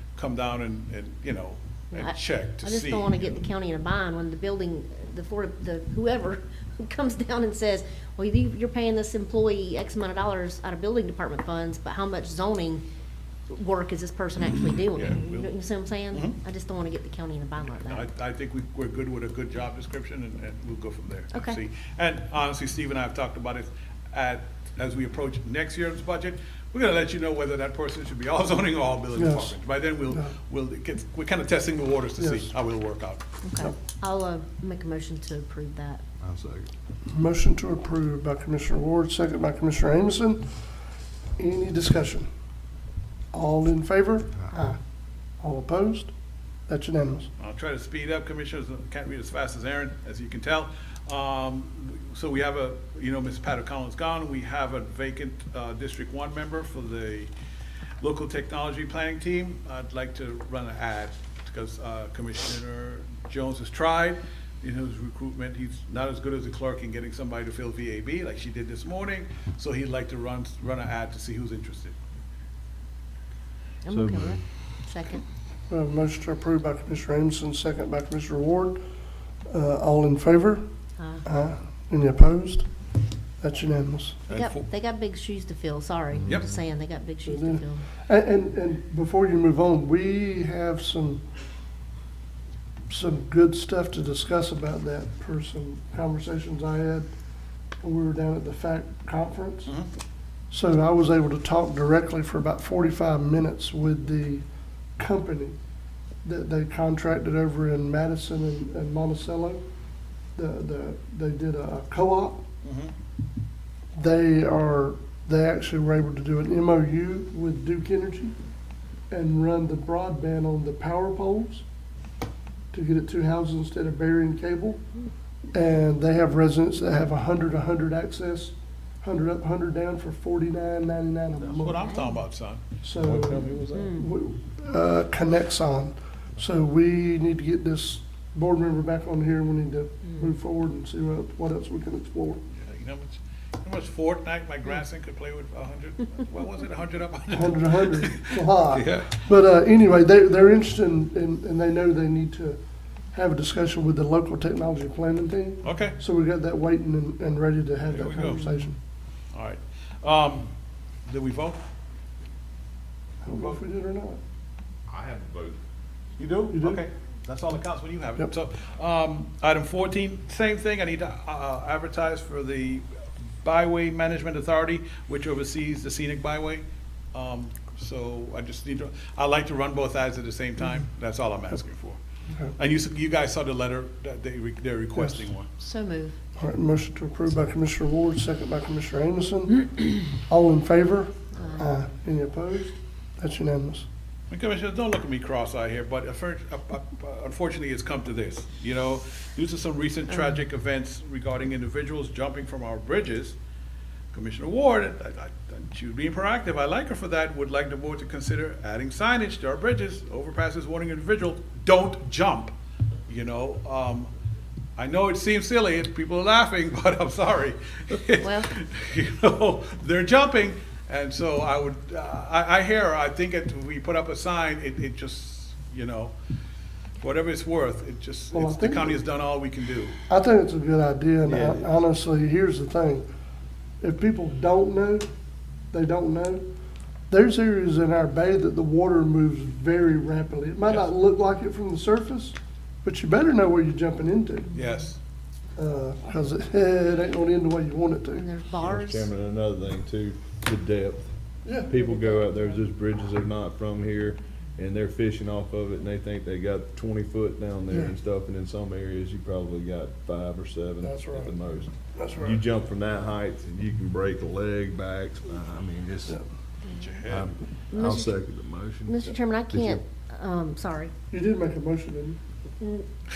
come down and, and, you know, I- and checked to I see. just don't wanna you get know. the county in a bind when the building, the for, the whoever comes down and says, well, you, you're paying this employee X amount of dollars out of building department funds, but how much zoning work is this person actually doing? Yeah, You we'll- know what I'm Mhm. saying? I just don't wanna get the county in a bind like I, that. I think we, we're good with a good job description, and, and we'll go from there. and Okay. see. And honestly, Steve and I have talked about it, at, as we approach next year's budget, we're gonna let you know whether that person should be all zoning or all building Yes. department. By then, we'll, Yeah. we'll, get- we're kinda testing the waters to see Yes. how it'll work out. Okay, I'll, uh, make a motion to approve that. I'll second. Motion to approve by Commissioner Ward, second by Commissioner Amison. Any discussion? All in favor? Aye. All opposed? That's unanimous. I'll try to speed up, commissioners, can't read as fast as Aaron, as you can tell. Um, So we have a, you know, Ms. Pat O'Connell's gone, we have a vacant uh, District One member for the local technology planning team. I'd like to run an ad, because uh, Commissioner Jones has tried in his recruitment, he's not as good as a clerk in getting somebody to fill VAB, like she did this morning, so he'd like to run, run an ad to see who's interested. I'm So okay with it. moved. Second. We have a motion to approve by Commissioner Amison, second by Commissioner Ward. Uh, all in favor? Uh, Aye. Any opposed? That's unanimous. They And for- got, they got big shoes to fill, sorry. I'm Yep. just saying, they got big shoes do. to fill. And, and, and before you move on, we have some, some good stuff to discuss about that for some conversations I had when we were down at the FACT conference. Mhm. So I was able to talk directly for about forty-five minutes with the company that they contracted over in Madison and, and Monticello. The, the, they did a co-op Mhm. they are, they actually were able to do an MOU with Duke Energy and run the broadband on the power poles to get it to houses instead of burying cable. And they have residents that have a hundred, a hundred access, hundred up, hundred down for forty-nine ninety-nine a That's what month. I'm talking about, son. So, that? we- uh, connects on. So we need to get this board member back on here. We need to move forward and see what, what else we can explore. Yeah, You know, much, you know, much Fortnite my grandson could play with a hundred, what was it, a hundred up? a Hundred, a hundred, it's a lot. Yeah. But uh, anyway, they, they're interested in, in- and they know they need to have a discussion with the local technology planning team. Okay, So we got that waiting and, and ready to have There that we go. conversation. all right. Um, did we vote? I don't know if we did or not. I have a vote. You do? You do. Okay, that's all that counts when you have it. Yep. So, um, item fourteen, same thing, I need to, uh, advertise for the Byway Management Authority, which oversees the scenic byway. Um, so I just need to, I like to run both ads at the same time, Mm-hmm. that's all I'm asking for. Okay. And you, s- you guys saw the letter that they, re- they're requesting one. So moved. All right, motion to approve by Commissioner Ward, second by Commissioner Amison. All in favor? Aye. Any opposed? That's unanimous. And Commissioners, don't look at me cross-eyed here, but affer- uh, uh, unfortunately, it's come to this, you know? Due to some recent tragic events regarding individuals jumping from our bridges, Commissioner Ward, I- I- she was being proactive, I like her for that, would like the board to consider adding signage to our bridges, overpasses warning individual, don't jump, you know? Um, I know it seems silly, and people are laughing, but I'm sorry. Well- you know, they're jumping. And so I would, uh, I, I hear, I think if we put up a sign, it, it just, you know, whatever it's worth, it just, Well, I it's, the think- county has done all we can do. I think it's a good idea, and Yeah, hon- it is. honestly, here's the thing. If people don't know, they don't know, there's areas in our bay that the water moves very rapidly. It might not Yes. look like it from the surface, but you better know where you're jumping into, Yes. because it, it ain't gonna end the way you want it And to. there's bars. Chairman, another thing too, the depth. Yeah. People go out there, there's bridges they're not from here, and they're fishing off of it, and they think they got twenty foot down there and Yeah. stuff, and in some areas, you probably got five or seven at That's right. the most. That's You jump from that height, and you can break a leg back, I mean, it's, Get your head. I'm- I'll Mr. second the motion. Mr. Chairman, I Did you- can't, um, sorry. You did make a motion, didn't